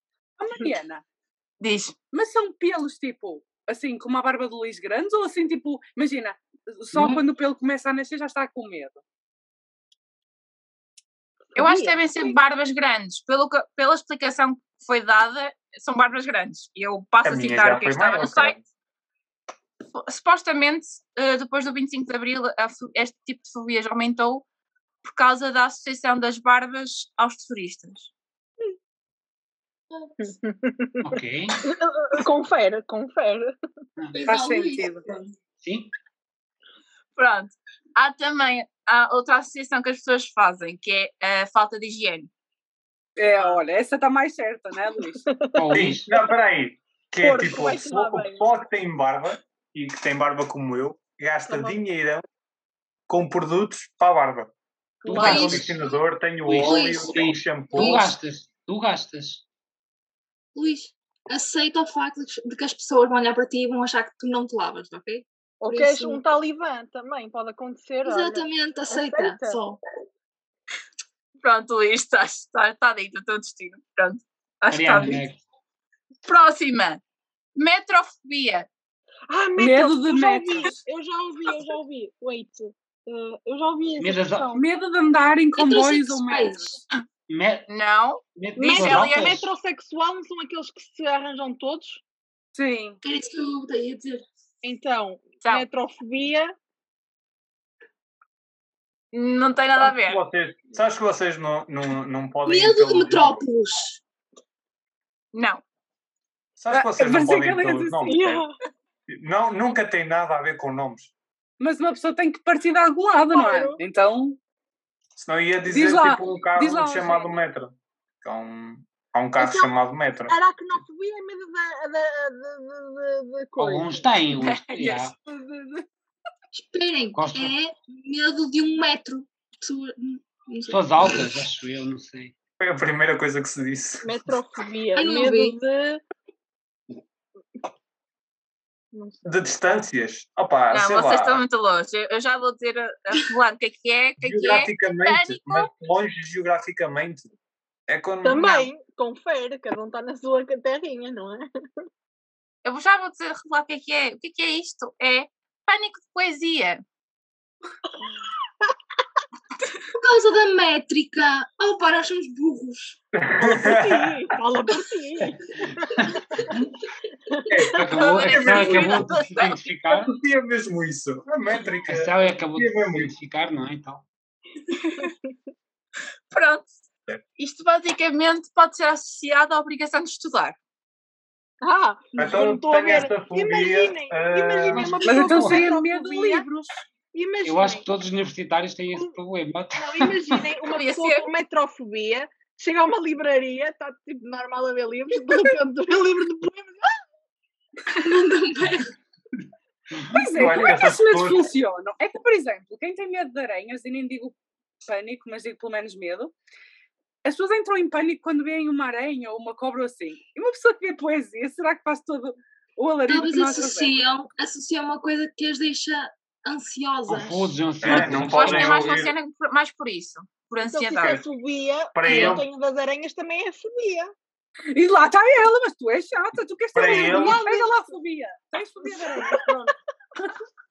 A Oh, Mariana, Diz, mas são pelos tipo. Assim, como a barba do Luís grandes, ou assim, tipo, imagina, só Uhum. Não. quando o pelo começa a nascer já está com medo. eu acho que devem Sabia? ser barbas grandes. Pelo, que- pela explicação que foi dada, são barbas grandes. E Eu passo a a, minha citar já o que é foi que estava maior. no cara. site. Supostamente, eh, depois do 25 de Abril, a fo- este tipo de fobias aumentou por causa da associação das barbas aos terroristas. Ok. Confere, confere. Faz Igual Luís. sentido. Sim. Pronto. Há também há outra associação que as pessoas fazem, que é a falta de higiene. É, olha, essa está mais certa, não é, Luís? Ou o Luís. Sim, não, peraí. Que é Porco, tipo, vai o tomar pessoal- o banho. pessoal que tem barba e que tem barba como eu gasta Uhum. dinheirão com produtos para a barba. Tem Tu Luís. gastas. condicionador, tem o Luís. óleo, Luís. tem Tu shampoo. gastas. Tu gastas. Luís, aceita o facto de que as pessoas vão olhar para ti e vão achar que tu não te lavas, ok? Ou Por que és isso- um talibã também, pode acontecer. olha. Exatamente, aceita, aceita. só. Pronto, Luís, está, está, está dito o teu destino. Pronto. Acho que tá está Ariana, dito. né? Próxima. Metrofobia. Ah, Medo metros, de eu já metros. ouvi, eu já ouvi, eu já ouvi. Wait, eh, eu já ouvi essa Medo de- expressão. Medo de andar em comboios ou Heterossexuais. metros. Me- Não. Mete Diz, pessoas Ela Metro, é altas? metrosexual não são aqueles que se arranjam todos? Sim. Era isso que eu te ia dizer. Então, Então, metrofobia, não tem nada a Sabes que ver. vocês, sabes que vocês não, não, não podem. ir Medo de pelos nomes? metrópoles. Não. Sabes que vocês não Pensei que podem ir ela ia pelos assim, dizer nomes? yeah. então. certo? é- Não, nunca tem nada a ver com nomes. Mas uma pessoa tem que partir de algum lado, não Claro. é? Então, Senão ia dizer Diz lá, tipo um diz carro lá, chamado Rogério. metro. Há um, há um carro Então- chamado metro. aracnofobia é medo da, da, da, da, da, da coisa. Alguns têm, uns Yes. yeah. Esperem, Gosto. é medo de um metro. Pessoa- não sei. Pessoas altas, acho eu, não sei. Foi a primeira coisa que se disse. Metrofobia, Ai, não medo vi. de. Não sei. De distâncias. Opa, Não, sei vocês lá. estão muito longe. Eu, eu já vou dizer a, a fulano o que é que é, o que é que é. geograficamente, pânico. mas longe geograficamente. É quando. Também, confere, cada um está na sua terrinha, não é? Eu vou- já vou dizer revelar o que é que é. O que é que é isto? É pânico de poesia. Por causa da métrica. Oh, para, nós somos burros. Sim, fala por ti. É, Tá Acabou, a Adorei Célia essa acabou de se pergunta. Eu identificar. curtia É mesmo isso. A métrica. A Célia acabou Sim, de é se muito. identificar, não é? Então, Pronto. Certo. Isto basicamente pode ser associado à obrigação de estudar. Ah, um Então, não estou a tenho ver. esta fobia, Imaginem, eh, imaginem uma mas- mas pessoa então com seria medo de metrofobia. livros. Imaginem, ah, eu acho que todos os universitários têm esse problema. Tá não, imaginem uma Podia pessoa ser. com metrofobia chega a uma livraria, está tipo normal a ver livros, de repente vê livro de poemas. Pois é, Eu acho como que é que essas esses medos pessoas- funcionam? É que, por exemplo, quem tem medo de aranhas, e nem digo pânico, mas digo pelo menos medo, as pessoas entram em pânico quando veem uma aranha ou uma cobra ou assim. E uma pessoa que vê poesia, será que faz todo O alarido Talvez que nós fazemos. associam, associam uma coisa que as deixa ansiosas. Confusos, É, ansiosos. não Eu acho que podem é mais ouvir. funciona por- mais por isso, por Se eu ansiedade. fizer fobia, Para eu ele. tenho das aranhas também é fobia. E lá está ela, mas tu és chata, tu queres ter Para fobia. ele- Pega lá a fobia. Tens fobia de aranhas, pronto.